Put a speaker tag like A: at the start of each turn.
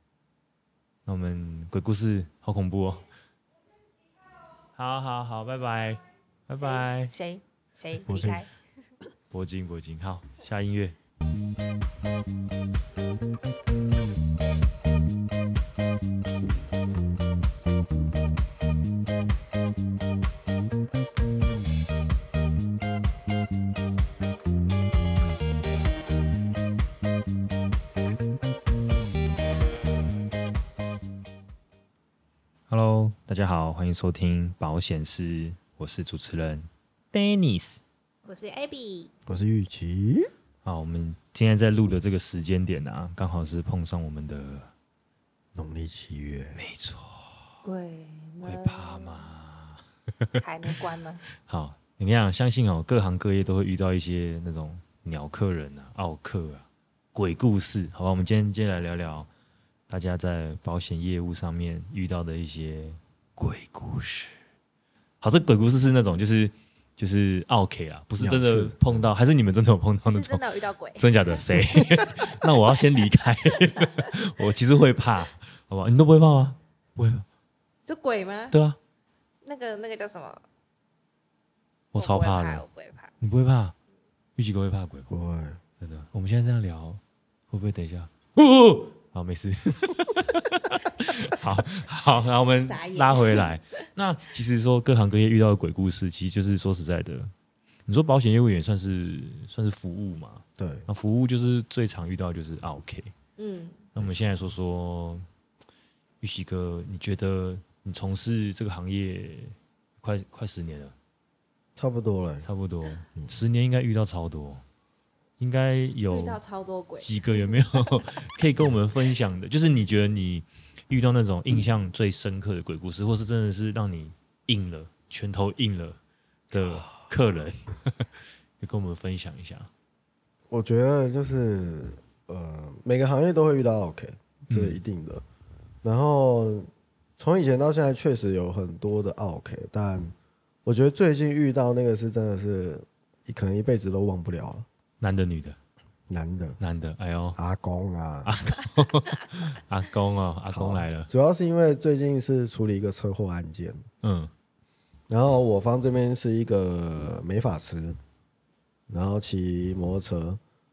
A: 那我们鬼故事好恐怖哦。好好好，拜拜，拜拜。
B: 谁谁
A: 我
B: 离
A: 这
B: 开？
A: 铂金，铂金，好，下音乐。Hello，大家好，欢迎收听保险师，我是主持人 Dennis。
B: 我是 Abby，
C: 我是玉琪，
A: 好，我们今天在录的这个时间点啊，刚好是碰上我们的，
C: 农历七月，
A: 没错，
B: 鬼
A: 会怕吗？
B: 还没关吗？
A: 好，你看啊，相信哦，各行各业都会遇到一些那种鸟客人啊、奥客啊、鬼故事，好吧？我们今天接下来聊聊大家在保险业务上面遇到的一些鬼故事。好，这鬼故事是那种就是就是奥 K 啦，不是真
C: 鸟
A: 的
C: 事
A: 碰到，还是你们真的有碰到那
B: 是
A: 种
B: 真？的有遇到鬼？
A: 真假的？谁？ 那我要先离开。 我其实会怕，好不好？你都不会怕吗？不会，啊
B: 就鬼吗？
A: 对啊，
B: 那个那个叫什么？
A: 我超
B: 不会
A: 怕
B: 怕，
A: 的
B: 我。不会怕。
A: 你不会怕？玉琪哥会怕鬼吧？
C: 不会，
A: 真的。我们现在这样聊，会不会等一下？哦，好，没事。 好好，那我们
B: 傻眼
A: 拉回来。那其实说各行各业遇到的鬼故事，其实就是说实在的，你说保险业务员算是算是服务嘛？
C: 对，
A: 那服务就是最常遇到的就是啊 OK。
B: 嗯，
A: 那我们现在说说，玉玺哥，你觉得你从事这个行业快快十年了，
C: 差不多了，
A: 差不多十年应该遇到超多，应该有
B: 嗯遇到超多鬼。
A: 几个有 没有可以跟我们分享的？就是你觉得你遇到那种印象最深刻的鬼故事，或是真的是让你硬了、拳头硬了的客人， 就跟我们分享一下。
C: 我觉得就是呃，每个行业都会遇到 OK，这
A: 嗯
C: 一定的。然后从以前到现在，确实有很多的 OK，但我觉得最近遇到那个是真的是，可能一辈子都忘不了了。
A: 男的、女的、
C: 男的
A: 男的，哎呦，
C: 阿公啊，
A: 阿公哦，阿公
C: 好
A: 来了，
C: 主要是因为最近是处理一个车祸案件，
A: 嗯，
C: 然后我方这边是一个美发师，然后骑摩托车，